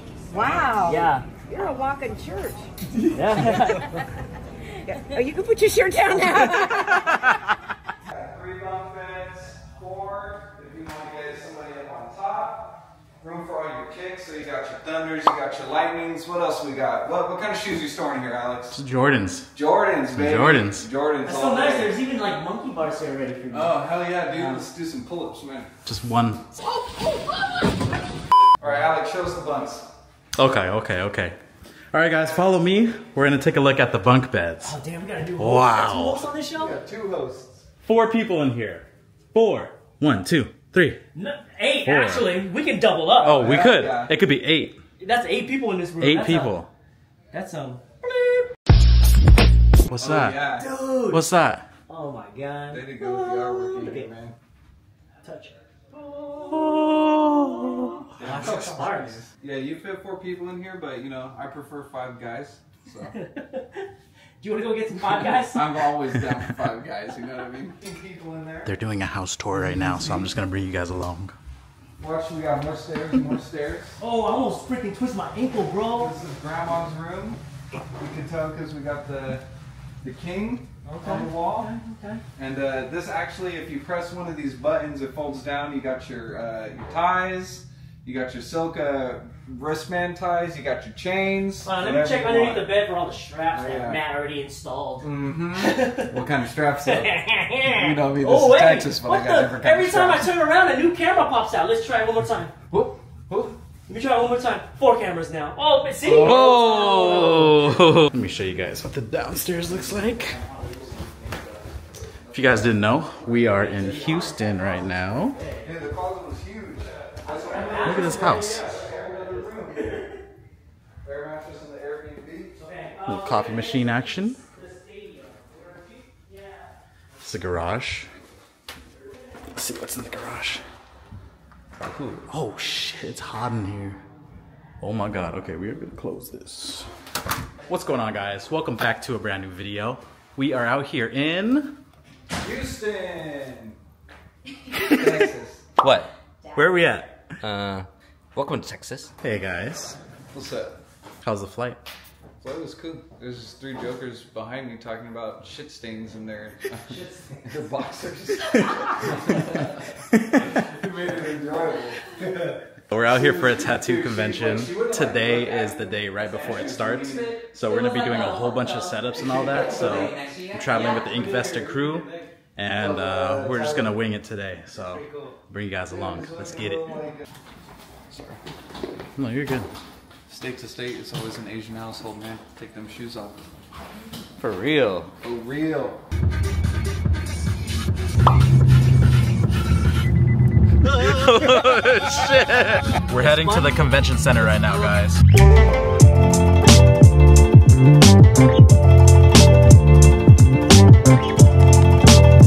Wow. Yeah. You're a walking church. Yeah. Oh, you can put your shirt down now. Three bunk beds, four, if you want to get somebody up on top. Room for all your kicks, so you got your thunders, you got your lightnings. What else we got? What, what kind of shoes are you storing here, Alex? It's Jordans. Jordans, baby. Jordans. Jordans. That's all so nice. day. There's even like monkey bars here ready for you. Oh, hell yeah, dude. Let's do some pull ups, man. Just one. All right, Alex, show us the bunks. Okay, okay, okay. All right, guys, follow me. We're gonna take a look at the bunk beds. Oh damn, we gotta do Wow. Two hosts on this show. We got two hosts. Four people in here. Four. One, two, three. No, eight Four. actually. We can double up. Oh, we Yeah, could. yeah. It could be eight. That's eight people in this room. Eight That's people. A, that's um. What's Oh, that? yeah. Dude. What's that? Oh my god. They did go with the artwork, you Okay. man. Touch. Oh. That's so sparks. Yeah, you fit four people in here, but you know, I prefer five guys. So Do you want to go get some five guys? I'm always down for five guys. You know what I mean? People in there. They're doing a house tour right now, so I'm just gonna bring you guys along. Watch, we got more stairs, more stairs. Oh, I almost freaking twist my ankle, bro. This is grandma's room. You can tell because we got the the king on the wall. Okay. And uh, this actually, if you press one of these buttons, it folds down. You got your uh, your ties. You got your silk uh, wristband ties. You got your chains. Hold let me check underneath the bed for all the straps Oh, that. Matt already installed. Mm-hmm. what kind of straps? Though? you know me, this oh, is wait. Texas, but I what got the? different kind Every of time I turn around, a new camera pops out. Let's try it one more time. Whoop, whoop. Let me try it one more time. Four cameras now. Oh, but see? Oh! Let me show you guys what the downstairs looks like. If you guys didn't know, we are in Houston right now. Yeah, the closet was huge. Look at this house. Air mattress in the Airbnb. Little coffee machine action. It's a garage. Let's see what's in the garage. Ooh. Oh shit, it's hot in here. Oh my god. Okay, we are gonna close this. What's going on, guys? Welcome back to a brand new video. We are out here in. Houston, Texas. What? Where are we at? Uh, welcome to Texas. Hey guys. What's up? How's the flight? So it was cool. There's just three jokers behind me talking about shit stains in their their boxers. it made it enjoyable. We're out here for a tattoo convention. Today is the day right before it starts. So we're gonna be doing a whole bunch of setups and all that. So I'm traveling with the Inkvested crew and uh, we're just gonna wing it today. So bring you guys along. Let's get it. Sorry. No, you're good. State to state, it's always an Asian household, man. Take them shoes off. For real. For real. Shit. We're heading to the convention center right now, guys.